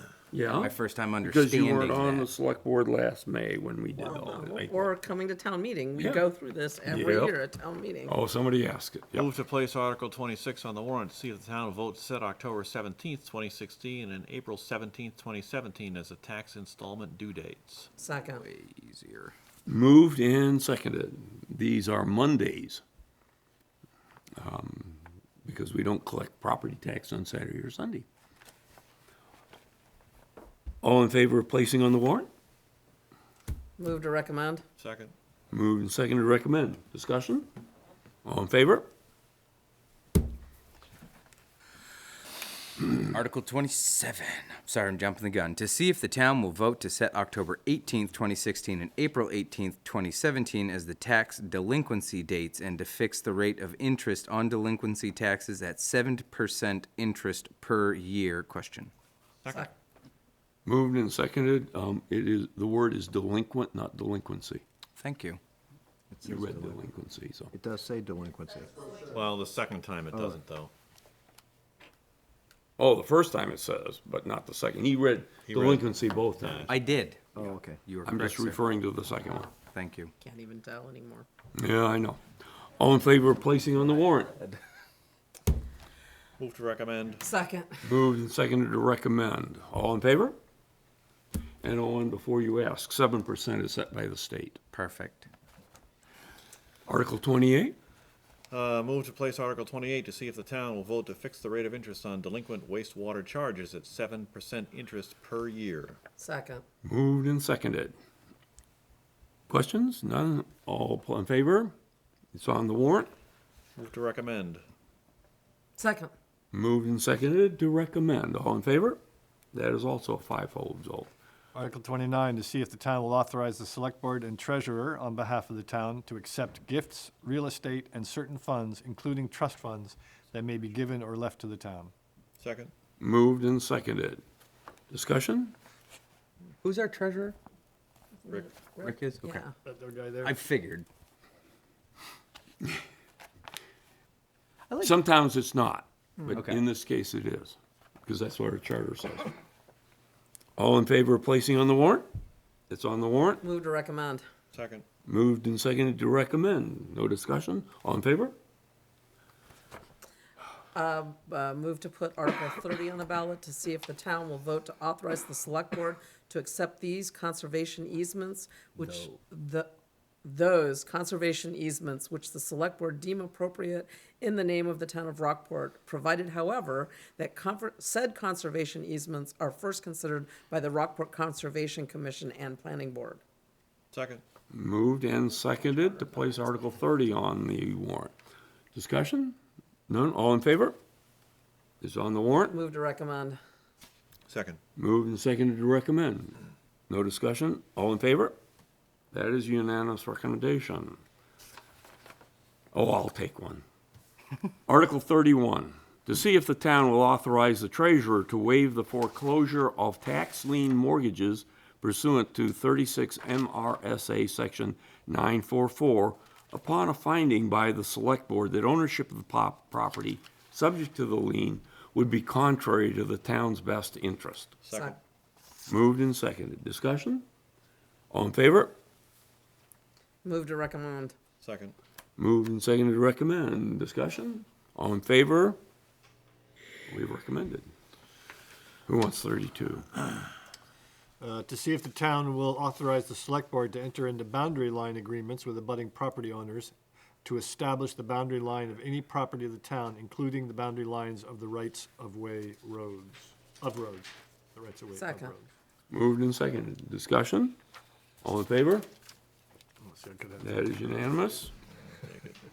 Yeah. My first time Because understanding you weren't on the that. select board last May when we did all Or- that. Uh, Or coming to town meeting. We Oh, Yeah. go through this every Yep. year at town meeting. Oh, somebody asked it. Yep. Move to place Article 26 on the warrant, to see if the town votes set October 17th, 2016, and April 17th, 2017 as the tax installment due dates. Second. Easier. Moved and seconded. These are Mondays. um, Because we don't collect property tax on Saturday or Sunday. All in favor of placing on the warrant? Move to recommend. Second? Moved and seconded to recommend. Discussion? All in favor? Article 27. Sorry, I'm jumping the gun. To see if the town will vote to set October 18th, 2016 and April 18th, 2017 as the tax delinquency dates and to fix the rate of interest on delinquency taxes at 7% interest per year. Question. Second. Moved and seconded. Um, It is, the word is delinquent, not delinquency. Thank you. You read delinquency, so. It does say delinquency. Well, the second time it doesn't, though. Oh, the first time it says, but not the second. He read read- delinquency both times. I did. Oh, okay. You were I'm correct, just sir. referring to the second one. Thank you. Can't even tell anymore. Yeah, I know. All in favor of placing on the warrant? Move to recommend. Second. Moved and seconded to recommend. All in favor? And on, before you ask, seven percent is set by the state. Perfect. Article twenty-eight? Uh, Move to place Article 28 to see if the town will vote to fix the rate of interest on delinquent wastewater charges at 7% interest per year. Second. Moved and seconded. Questions? None? All in favor? It's on the warrant. Move to recommend. Second. Moved and seconded to recommend. All in favor? That is also a five-fold result. Article 29, to see if the town will authorize the select board and treasurer on behalf of the town to accept gifts, real estate, and certain funds, including trust funds, that may be given or left to the town. Second? Moved and seconded. Discussion? Who's our treasurer? Rick? Rick is? Okay. Yeah. I figured. Sometimes it's not, but Okay. in this case it is, because that's what our charter says. All in favor of placing on the warrant? It's on the warrant. Move to recommend. Second? Moved and seconded to recommend. No discussion? All in favor? Uh, move to put Article thirty on the ballot to see if the town will vote to authorize the select board to accept these conservation easements, which the, those conservation easements which the select board deem appropriate in the name of the town of Rockport, provided however, that conver- said conservation easements are first considered by the Rockport Conservation Commission and Planning Board. Second? Moved and seconded to place Article 30 on the warrant. Discussion? None? All in favor? It's on the warrant. Move to recommend. Second. Moved and seconded to recommend. No discussion? All in favor? That is unanimous recommendation. Oh, I'll take one. Article 31, to see if the town will authorize the treasurer to waive the foreclosure of tax lien mortgages pursuant to 36 MRSA Section 944 upon a finding by the Select Board that ownership of the pop- property subject to the lien would be contrary to the town's best interest. Second. Moved and seconded. Discussion? All in favor? Move to recommend. Second. Moved and seconded to recommend. Discussion? All in favor? We recommended. Who wants thirty-two? Uh, To see if the town will authorize the select board to enter into boundary line agreements with abutting property owners to establish the boundary line of any property of the town, including the boundary lines of the rights-of-way roads, of roads, the rights-of-way of Second. roads. Moved and seconded. Discussion? All in favor? Let's Oh, see, I could have- That is unanimous.